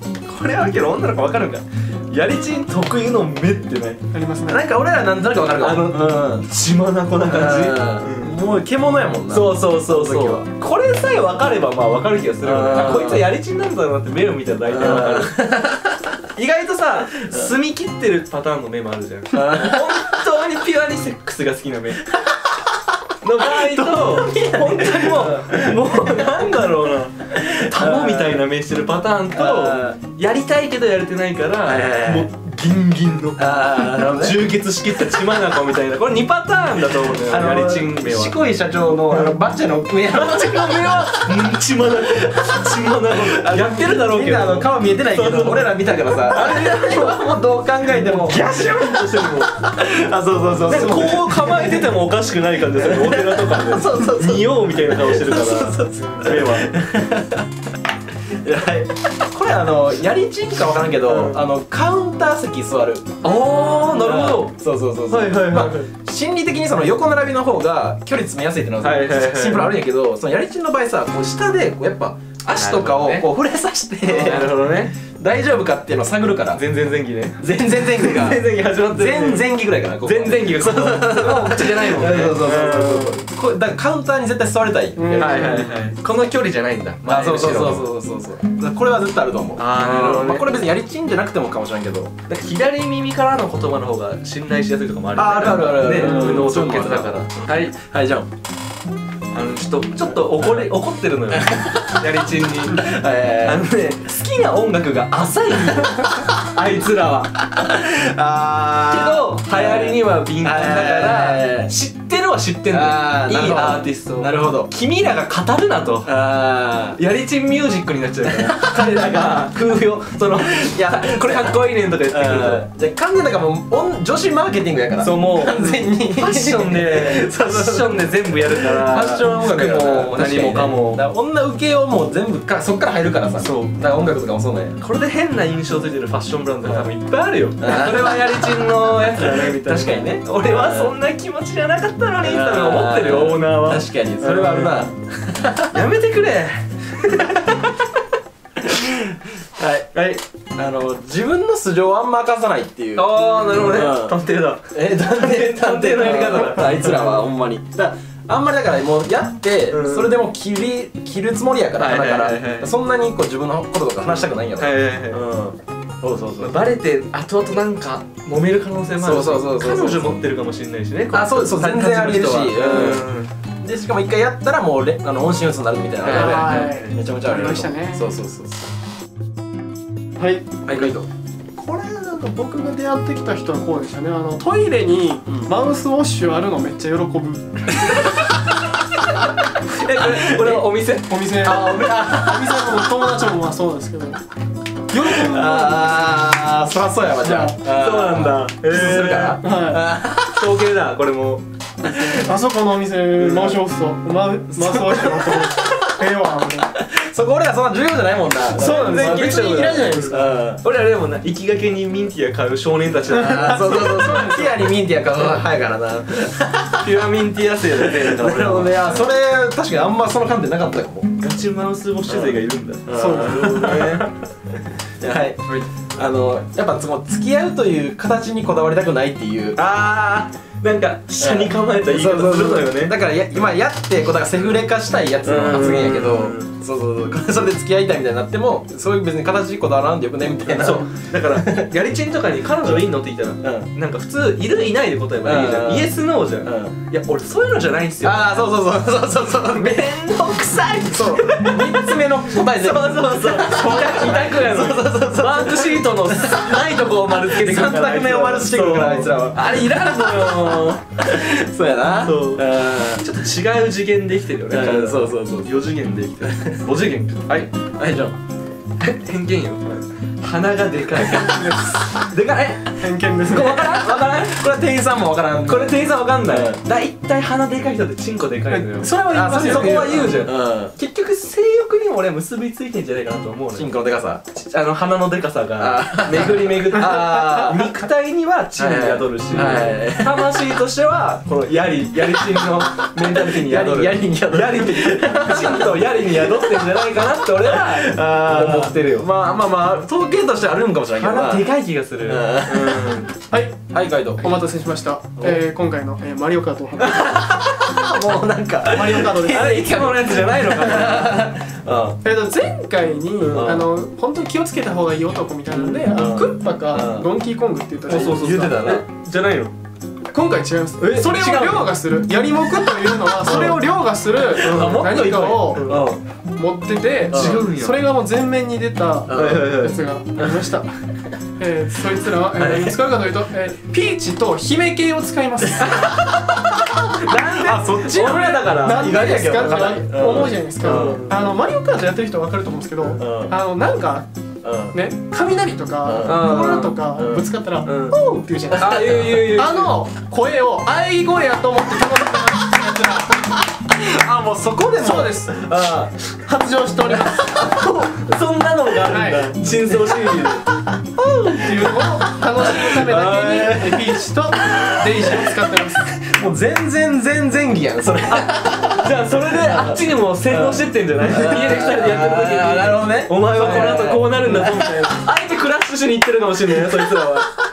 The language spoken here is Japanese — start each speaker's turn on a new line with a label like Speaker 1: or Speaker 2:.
Speaker 1: これはけど女の子わかるんか？やりちん特有の目ってない
Speaker 2: ありますね。
Speaker 3: なんか俺らなんとなくわかるかも。
Speaker 1: あ
Speaker 3: のうん。
Speaker 1: 血眼なな感じ。
Speaker 3: うんもう獣やもんな。
Speaker 1: そうそうそうそう。これさえ分かればまあ分かる気がするよね。こいつはやりちんなんだろうなって目を見たら大体分かる。意外とさ澄み切ってるパターンの目もあるじゃん。本当にピュアにセックスが好きな目。の場合と本当にもうもうなんだろうな。玉みたいな目してるパターン
Speaker 3: あ
Speaker 1: とやりたいけどやれてないからもうギンギンの。充血しきった血まなこみたいな。これ2パターンだと思うんだよやりちん目は。
Speaker 3: しこい社長のあのバッチャの目
Speaker 1: バッチの目はうん血まなこ血まなこやってるだろうけど。
Speaker 3: みんなあの顔見えてないけ
Speaker 1: そうそう。
Speaker 3: ど俺ら見たからさ。あれはもうどう考えても。
Speaker 1: ギャシュンとしてるもん。
Speaker 3: あそうそうそう
Speaker 1: なんかこう構えててもおかしくない感じですよお寺とかで。
Speaker 3: そうそうそう。
Speaker 1: 見ようみたいな顔してるから。目は。
Speaker 3: はい これあのやりちんか分からんけど、
Speaker 1: うん。
Speaker 3: あのカウンター席座る。
Speaker 1: ああなるほど。
Speaker 3: そうそうそうそう。
Speaker 1: はいはいはいはい。
Speaker 3: まあ心理的にその横並びの方が距離詰めやすいっていうのはシンプルあるんやけどそのやりちんの場合さこう下でこうやっぱ足とかをこう触れさせて、
Speaker 1: なるほどね。
Speaker 3: 大丈夫かっていうのを探るから。
Speaker 1: 全然前期ね
Speaker 3: 全然前期が。
Speaker 1: 全然前期始まってる
Speaker 3: 全前期ぐらいかな
Speaker 1: 全前期がそうそうもう口じゃないもんね。
Speaker 3: そうそうそうそうだからカウンターに絶対座りたい、
Speaker 2: う。ん
Speaker 1: はいはいはい。この距離じゃないんだ。
Speaker 3: まあそうそうそう
Speaker 1: う
Speaker 3: そう。そうそうこれは絶対あると思う。
Speaker 1: あーなるほどね。
Speaker 3: まあ、これ別にやりちんじゃなくてもかもしれんけど。
Speaker 1: 左耳からの言葉の方が信頼しやすいとかもあるよね。
Speaker 3: ああるあるあるある。
Speaker 1: ね。
Speaker 3: うん。
Speaker 1: 脳直結だから。はい。
Speaker 3: はいじゃ
Speaker 1: あのちょっとちょっと怒り怒ってるのよ。やりちんに。
Speaker 3: あえ
Speaker 1: あのね好きな音楽が浅い あいつらは。
Speaker 3: あ
Speaker 1: けど流行りには敏感だか
Speaker 3: はい
Speaker 1: ら知ってるは知ってんのよ。いいアーティスト。を
Speaker 3: なるほど。
Speaker 1: 君らが語るなと。
Speaker 3: あ
Speaker 1: やりちんミュージックになっちゃうから。彼らが空評そのいやこれかっこいいねんとか言ってくる
Speaker 3: あじゃあ完全なんかもうおん女子マーケティングやから。
Speaker 1: とそうもう
Speaker 3: 完全に。
Speaker 1: ファッションで ファッションで全部やるから。
Speaker 3: ファッション音楽
Speaker 1: も何もかも。
Speaker 3: 女受けをもう全部かそっから入るからさ。
Speaker 1: そう。
Speaker 3: だから音楽とかもそうなんや。
Speaker 1: これで変な印象ついてるファッションブランドが多分いっぱいあるよ。これはやりちんのやつだねみたいな。
Speaker 3: 確かにね。
Speaker 1: 俺はそんな気持ちじゃなかったのにって多分思ってるよオーナーは
Speaker 3: 確かにそれはあ。るなは
Speaker 1: やめてくれ。
Speaker 3: い。
Speaker 1: はい。
Speaker 3: あの自分の素性をあんま明かさないっていう。
Speaker 1: ああなるほどね。
Speaker 3: うん。
Speaker 1: 探偵だ。
Speaker 3: え探偵 探偵のやり方だ。あいつらはほんまに。だあんまりだからもうやって、
Speaker 1: うん。
Speaker 3: それでも切り切るつもりやからだか
Speaker 1: はいはい
Speaker 3: らそんなにこう自分のこととか話したくないんやろ、
Speaker 1: はいはいはい。
Speaker 3: うんそうそうそう。
Speaker 1: バレて後々なんか揉める可能性もあるし
Speaker 3: そうそうそうそう
Speaker 1: 彼女持ってるかもしれないしね
Speaker 3: あそうそう全然ありえるし。
Speaker 1: うん。
Speaker 3: でしかも一回やったらもうれあの音信不通になるみたいな
Speaker 2: はい。
Speaker 3: めちゃめちゃある
Speaker 2: ありましたね。
Speaker 3: そうそうそうそう。
Speaker 2: はい。
Speaker 3: はいカイト
Speaker 2: これなんか僕が出会ってきた人はこうでしたね。あのトイレに
Speaker 3: うん。
Speaker 2: マウスウォッシュあるのめっちゃ喜ぶ。
Speaker 1: えこれこれはお店？
Speaker 2: お店。
Speaker 3: あおめあ
Speaker 2: お店も友達もまあそうですけど喜ぶ
Speaker 3: あーそらそうやわじゃあ
Speaker 1: そうなんだ。
Speaker 3: キスするから
Speaker 2: は
Speaker 1: 統計だ。これも
Speaker 2: いあそこのお店マウスウォッシュマウマウスウォッシュのとこええわ
Speaker 3: そこ俺らそんな重要じゃないもんな
Speaker 2: そうなんです別にいらんじゃないですか
Speaker 3: うん
Speaker 1: 俺らでもな行きがけにミンティア買う少年たちだ
Speaker 3: あーそうそうそうそうティアにミンティア買うの早いからな
Speaker 1: ピュアミンティア生だぜ
Speaker 3: な。るほどね。あそれ確かにあんまその観点なかったかも。
Speaker 1: ガチマウスウォッシュ勢がいるんだ。
Speaker 2: そう
Speaker 1: なるほどね。
Speaker 3: はい。あのやっぱその付き合うという形にこだわりたくないっていう。
Speaker 1: あー。なんか下に構えた言い方するのよね。
Speaker 3: だからや今やってこうだからセフレ化したいやつの発言やけど
Speaker 1: うん
Speaker 3: そうそうそうそれで付き合いたいみたいになってもそういう別に形にこだわらんでよくねみたいな。
Speaker 1: そう。だからやりちんとかに彼女いんのって言ったら
Speaker 3: うん。
Speaker 1: なんか普通いるいないで答えばいいじゃ
Speaker 3: うん。
Speaker 1: んイエスノーじゃん。
Speaker 3: うん。
Speaker 1: いや俺そういうのじゃないんすよ。
Speaker 3: ああそうそうそうそうそうそう。
Speaker 1: めんどくさい。
Speaker 3: そう。3つ目の答えで。
Speaker 1: そうそうそう。痛くやのマークシートのないとこを丸つけてくるから
Speaker 3: 三択目を丸してくるからあいつらは。
Speaker 1: あれいらんのよ。
Speaker 3: そうやな。
Speaker 1: そう。
Speaker 3: うん。
Speaker 1: ちょっと違う次元で生きてるよね
Speaker 3: そうそうそう。
Speaker 1: 4次元で生きてる5次元はい。
Speaker 3: はいじゃあ。
Speaker 1: 偏見よ。鼻がでかい。でかい？え？
Speaker 2: 偏見ですね。
Speaker 1: これ分からん？分からん？
Speaker 3: これは店員さんもわからん。
Speaker 1: これ店員さん分かんない。
Speaker 3: うん。
Speaker 1: だいたい鼻でかい人ってチンコでかいのよ。
Speaker 2: それは言いますよ。
Speaker 1: そこは言うじゃん。
Speaker 3: うん。
Speaker 1: 結局性欲にも俺は結びついてんじゃないかなと思うの
Speaker 3: チン
Speaker 1: よ
Speaker 3: コのでかさ。
Speaker 1: あの鼻のでかさが巡り巡って 肉体にはチンに宿るし。
Speaker 3: はい。はい。
Speaker 1: 魂としてはこのヤリヤリチンのメンタリティに宿る。
Speaker 3: ヤリヤリに宿る。
Speaker 1: ヤリってチンとヤリに宿ってんじゃないかなって俺は
Speaker 3: あ
Speaker 1: 思っしてるよ。
Speaker 3: まあまあまあ統計としてあるんかもしれないけどな
Speaker 1: 腹でかい気がする。うん。
Speaker 2: はい
Speaker 3: はいガイド。
Speaker 2: お待たせしました、えー、今回の、えー、マリオカートを発表。
Speaker 3: もうなんか
Speaker 2: マリオカートです。
Speaker 1: あれいつものやつじゃないのかな。
Speaker 3: う
Speaker 2: えーと前回に、
Speaker 1: ん。
Speaker 2: あの本当に気をつけた方がいい男みたいなので、あの
Speaker 3: うん。
Speaker 2: クッパか
Speaker 3: うん。
Speaker 2: ドンキーコングって言ったら
Speaker 1: そうそう
Speaker 3: 言ってたね
Speaker 1: じゃないの？
Speaker 2: 今回違います。
Speaker 1: え
Speaker 2: それを凌駕する。やりもくというのはそれを凌駕する何かを
Speaker 3: ん。
Speaker 2: 持っててそれがもう前面に出たやつがありました。えー、そいつらは、えー、使うかというと、えー、ピーチと姫系を使います。
Speaker 1: なんで？
Speaker 3: あそっち
Speaker 1: 俺らだから
Speaker 2: なんでですか
Speaker 3: 意外や
Speaker 2: って
Speaker 3: けど
Speaker 2: 思うじゃないですか、
Speaker 3: うん。
Speaker 2: あのマリオカートやってる人は分かると思うんですけど、
Speaker 3: ん。
Speaker 2: あのなんか
Speaker 3: うん
Speaker 2: ね。雷とか
Speaker 1: うん。
Speaker 2: ボールとか
Speaker 3: うん。
Speaker 2: ぶつかったら「
Speaker 1: ん。
Speaker 2: おう!」って言うじゃないですか。
Speaker 1: あ
Speaker 2: の声を愛声やと思って頼んで
Speaker 3: あもうそこでも。
Speaker 2: そうです。
Speaker 3: あ
Speaker 2: 発情しております。
Speaker 1: そんなのがあるんだ、
Speaker 2: は
Speaker 1: 真相心理。で
Speaker 2: っていうのを楽しむためだけにえピーチとデイジーを使ってます。
Speaker 3: もう全然全然儀やんそれ
Speaker 1: じゃあそれであっちにも洗脳してってんじゃない？家で二人でやってる時に。
Speaker 3: なるほどね。
Speaker 1: お前はこの後こうなるんだぞみたいな。あえてクラッシュしに行ってるかもしれないよそいつらは